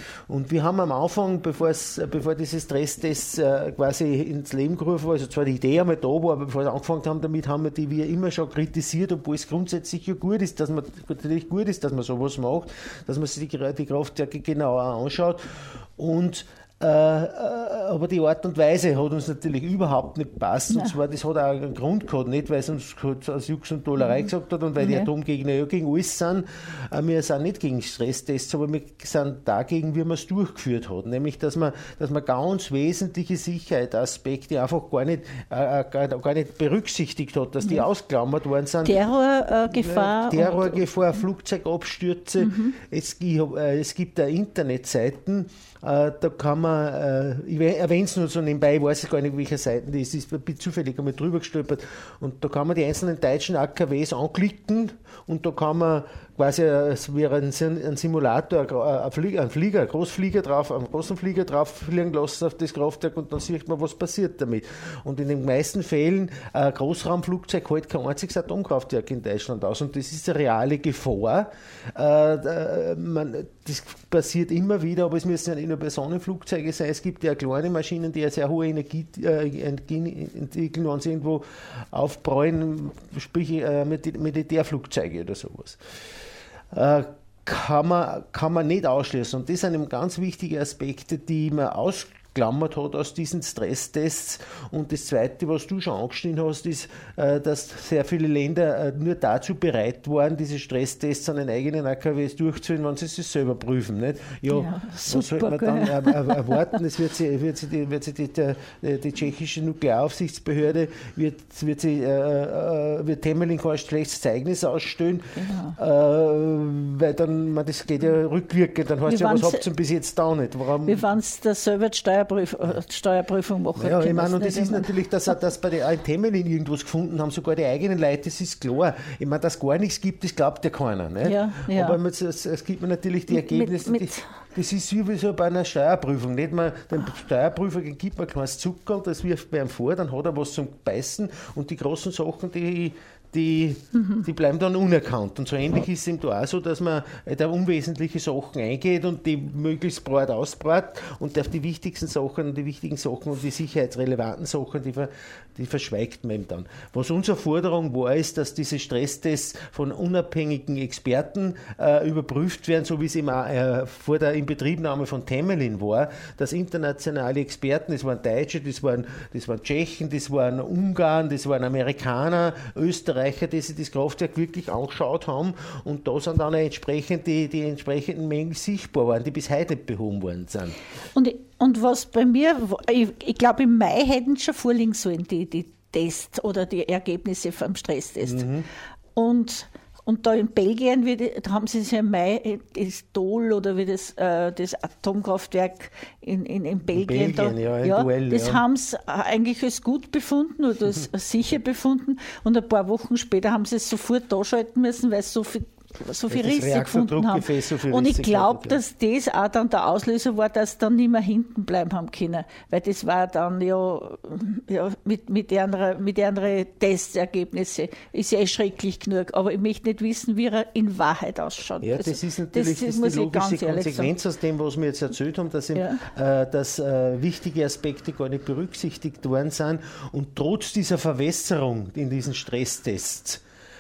Und wir haben am Anfang, bevor, es, bevor diese Stresstests äh, quasi ins Leben gerufen war, also zwar die Idee einmal da war, aber bevor wir angefangen haben damit, haben wir die wir immer schon kritisiert, obwohl es grundsätzlich ja gut ist, dass man natürlich gut ist, dass man sowas macht, dass man sich die, die Kraftwerke genauer anschaut. Und aber die Art und Weise hat uns natürlich überhaupt nicht gepasst. Und zwar, das hat auch einen Grund gehabt, nicht weil es uns aus Jux und Dollerei mhm. gesagt hat und weil die Atomgegner ja gegen alles sind. Äh, wir sind nicht gegen Stresstests, aber wir sind dagegen, wie man es durchgeführt hat. Nämlich, dass man, dass man ganz wesentliche Sicherheitsaspekte einfach gar nicht, äh, gar, gar, nicht berücksichtigt hat, dass die mhm. ausklammert worden sind. Terrorgefahr. Terrorgefahr, Flugzeugabstürze. Mhm. Es, es gibt da Internetseiten, äh, da kann man, äh, ich erwähne es nur so nebenbei, ich weiß gar nicht, welche Seiten das ist, ich bin zufällig einmal drüber gestolpert. Und da kann man die einzelnen deutschen AKWs anklicken und da kann man quasi, es wäre ein, Simulator, ein Flieger, ein Flieger, ein Großflieger drauf, einen großen Flieger drauf fliegen lassen auf das Kraftwerk und dann sieht man, was passiert damit. Und in den meisten Fällen, ein Großraumflugzeug hält kein einziges Atomkraftwerk in Deutschland aus. Und das ist eine reale Gefahr. Äh, das passiert immer wieder, aber es müssen ja nicht nur Personenflugzeuge sein. Es gibt ja kleine Maschinen, die eine sehr hohe Energie äh, entwickeln, wenn sie irgendwo aufbräuen, sprich äh, Militärflugzeuge oder sowas. Äh, kann man, kann man nicht ausschließen. Und das sind eben ganz wichtige Aspekte, die man aus ausklammert hat aus diesen Stresstests. Und das Zweite, was du schon angeschnitten hast, ist, äh, dass sehr viele Länder äh, nur dazu bereit waren, diese Stresstests an den eigenen AKWs durchzuführen, wenn sie sich selber prüfen. Nicht? Ja, ja was sollte man dann erwarten? Es wird sie, wird sie, die, wird sie die, die, die tschechische Nuklearaufsichtsbehörde wird, wird sie, äh, wird Temelin kein schlechtes Zeugnis ausstellen, genau. weil dann, man, das geht ja rückwirkend, dann heißt ja, was habt ihr bis jetzt da nicht? Warum? Wie wenn es der Server Steuerprüf äh, Steuerprüfung machen. Ja, ich meine, und das ist natürlich, dass, dass bei den Themen irgendwas gefunden haben, sogar die eigenen Leute, das ist klar. Ich meine, dass gar nichts gibt, das glaubt ja keiner. Nicht? Ja, ja. Aber es, es gibt mir natürlich die Ergebnisse, mit, mit, die, das ist wie so bei einer Steuerprüfung. Nicht man, dem Steuerprüfer gibt man ein kleines Zucker, das wirft bei ihm vor, dann hat er was zum Beißen und die großen Sachen, die, die, mhm. die bleiben dann unerkannt. Und so ähnlich ist es ihm da auch so, dass man da unwesentliche Sachen eingeht und die möglichst breit ausbreit und auf die wichtigsten Sachen, die wichtigen Sachen und die sicherheitsrelevanten Sachen, die, die verschweigt man ihm dann. Was unsere Forderung war, ist, dass diese Stresstests von unabhängigen Experten äh, überprüft werden, so wie es immer äh, vor der Inbetriebnahme von Temelin war, dass internationale Experten, das waren Deutsche, das waren, das waren Tschechen, das waren Ungarn, das waren Amerikaner, Österreicher, die sich das Kraftwerk wirklich angeschaut haben und da sind dann entsprechend die, die entsprechenden Mengen sichtbar waren, die bis heute nicht behoben worden sind. Und und was bei mir, ich, ich glaube, im Mai hätten schon vorliegen sollen, die, die Tests oder die Ergebnisse vom Stresstest. Mhm. Und, und da in Belgien wird, da haben sie sich im Mai das Dol oder wie das, äh, das Atomkraftwerk in, in, in Belgien, in Belgien da, ja, ja, Duell, das ja. haben sie eigentlich als gut befunden oder als sicher befunden. Und ein paar Wochen später haben sie es sofort da schalten müssen, weil es so viel so viel Risse gefunden haben. So und ich glaube, dass das auch dann der Auslöser war, dass sie dann nicht mehr hinten bleiben haben können. Weil das war dann ja, ja mit, mit anderen mit andere Testergebnisse ist ja eh schrecklich genug. Aber ich möchte nicht wissen, wie er in Wahrheit ausschaut. Ja, das, das ist natürlich das, das, das die logische Konsequenz aus dem, was wir jetzt erzählt haben, dass, ja. äh, dass äh, wichtige Aspekte gar nicht berücksichtigt worden sind. Und trotz dieser Verwässerung in diesen Stresstests also